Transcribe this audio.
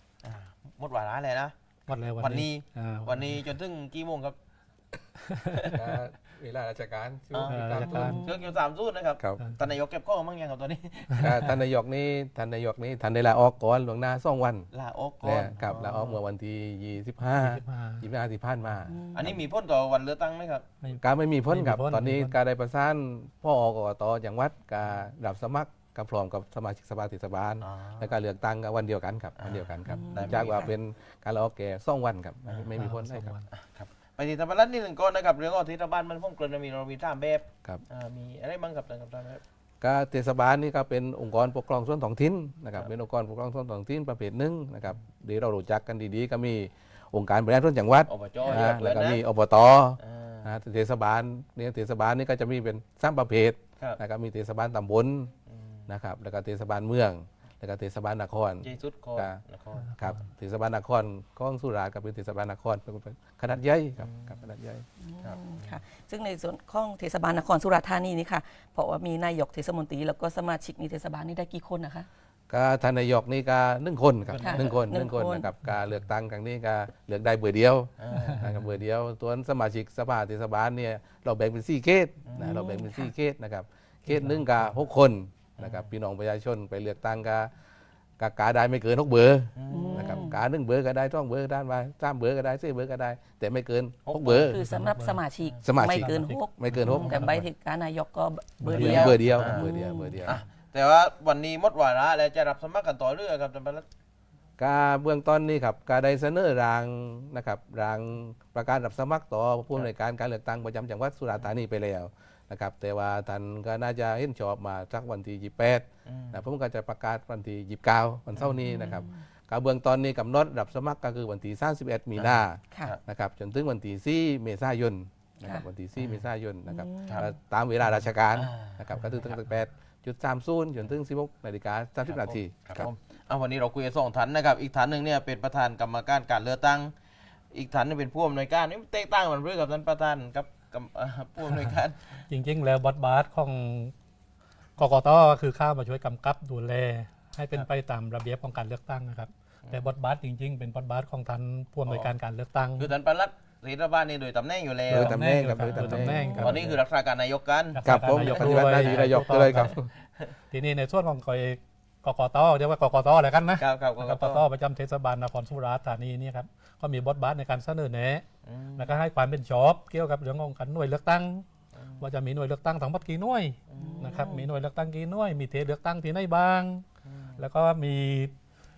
อ่าหมดวาระเลยนะวันอะไรวันนี้อ่าวันนี้จนถึงกี่โมงครับก็ เวลาราชการช่วอ่างติดตามราชการเรื่องเกี่ยวกับสามสูตรนะครับครับท่านนายกเก็บข้อมั่งยังครับตอนนี้ก็ท่านนายกนี่ท่านนายกนี่ท่านได้ลาออกก่อนหลวงหน้าสองวันลาออกก่อเนี่ยนกับลาออกเมื่อวันที่ 25ยี่สิบห้า25ที่ผ่านมา อันนี้มีพ้นต่อวันเลือกตั้งไหมครับไม่การไม่มีพ้นครับ ไม่มีพ้นตอนนี้ไม่มีพ้น การได้ประสานพ่ออกกตจังหวัดการรับสมัครกับพร้อมกับสมาชิกสภาเทศบาลอ๋อและการเลือกตั้งกับวันเดียวกันครับวันเดียวกันครับได้จากว่าเป็นการลาออกแก่สองวันครับไม่ไม่มีพ้นได้ครับ ครับไป ที่ธรรมรัฐนี่หนึ่งก้อนนะครับเรื่องของที่ธรรมบ้านมันพ่งเกลืนมีเรามีท่ามแบบครับ อ่ามีอะไรบ้างครับท่านครับท่านครับ ก็เทศบาลนี่ก็เป็นองค์กรปกครองส่วนท้องถิ่นนะครับครับ เป็นองค์กรปกครองส่วนท้องถิ่นประเภทหนึ่งนะครับเดี๋ยวเรารู้จักกันดีๆ ก็มีองค์การบริหารส่วนจังหวัดอบจนะเยแล้วก็นะมีอบตอ่านะเทศบาลเนี่ยเทศบาลนี่ก็จะมีเป็นสามประเภทครับนะครับมีเทศบาลตำบลอืมนะครับแล้วก็เทศบาลเมือง แล้วก็เทศบาลนครเจสุดคอครับนครครับเทศบาลนครของสุราษฎร์ก็เป็นเทศบาลนครเป็นขนาดใหญ่ครับครับขนาดใหญ่ ครับ ค่ะ ซึ่งในส่วนของเทศบาลนครสุราษฎร์ธานีนี่ค่ะเพราะว่ามีนายกเทศมนตรีแล้วก็สมาชิกในเทศบาลนี่ได้กี่คนนะคะ ก็ท่านนายกนี่ก็หนึ่งคนครับค่ะหนึ่งคนหหนึ่นึ่งงคนคน นะครับการเลือกตั้งครั้งนี้ก็เลือกได้เบอร์เดียวอ่านะครับเบอร์เดียวตัวสมาชิกสภาเทศบาลเนี่ยเราแบ่งเป็นสี่เขตนะเราแบ่งเป็นสี่เขตนะครับเขตหนึ่งกับหกคน นะครับพี่น้องประชาชนไปเลือกตั้งกากากาได้ไม่เกินหกเบอร์นะครับกาหนึ่งเบอร์ก็ได้ต้องเบอร์ด้านไปสามเบอร์ก็ได้สี่เบอร์ก็ได้ แต่ไม่เกินหกเบอร์คือสำหรับสมาชิกสมาชิกไม่เกินหกไม่เกินหกแต่ใบที่การนายกก็เบอร์เบเดีอยวร์เบอร์เดียวอ่าเบอร์เดียวเบอร์เดียวอะแต่ว่าวันนี้หมดวาระแล้วจะรับสมัครกันต่อเรื่อยครับท่านประหลัดกาเบื้องต้นนี่ครับกาได้เสนอรางนะครับรางประกาศรับสมัครต่อผู้อำนวยการการเลือกตั้งประจำจังหวัดสุราษฎร์ธานีไปแล้ว นะครับแต่ว่าท่านก็น่าจะเห็นชอบมาสักวันที่ 28อืมนะผมก็จะประกาศวันที่ 29 วันเสาร์นี้นะครับกาเบื้องต้นนี่กำหนดรับสมัครก็คือวันที่ 31 มีนาค่ะนะครับจนถึงวันที่4เมษายนนะครับค่ะวันที่4เมษายนนะครับครับก็ตามเวลาราชการอ่านะครับก็คือตั้งแต่8จุด30จนถึง16นาฬิกา30นาทีครับผมเอาวันนี้เราคุยกันสองท่านนะครับ อีกท่านหนึ่งเนี่ยเป็นประธานกรรมการการเลือกตั้ง อีกท่านหนึงเป็นผู้อำนวยการนี่แตกต่างกันเรื่องกับท่านประธานกับ กับเอ่อผู้อำนวยการ จริงๆ แล้วบอสบาสของกกตก็คือเข้ามาช่วยกำกับดูแล ให้เป็นไปตามระเบียบของการเลือกตั้งนะครับ แต่บอสบาสจริง ๆ เป็นบอสบาสของท่านผู้อำนวยการการเลือกตั้ง คือท่านประหลัดศรีรัฐบาลนี่โดยตำแหน่งอยู่แล้วโดยตำแหน่งครับโดยตำแหน่งครับ ตอนนี้คือรักษาการนายกกันครับผมรักปษาฏิการบัติหน้าที่นายกเลยครับ ทีนี้ในส่วนของกกกตเรียกว่ากกตอะไรกันนะครับครับกกตประจำเทศบาลนครสุราษฎร์ธานีเนี่ยครับ ก็มีบอสบาสในการเสนอแนะอืมแล้วก็ให้ความเป็นชอบเกี่ยวกับเรื่องของการหน่วยเลือกตั้ง ว่าจะมีหน่วยเลือกตั้งทั้งหมดกี่หน่วยนะครับมีหน่วยเลือกตั้งกี่หน่วย มีเทเลือกตั้งที่ไหนบ้าง แล้วก็มี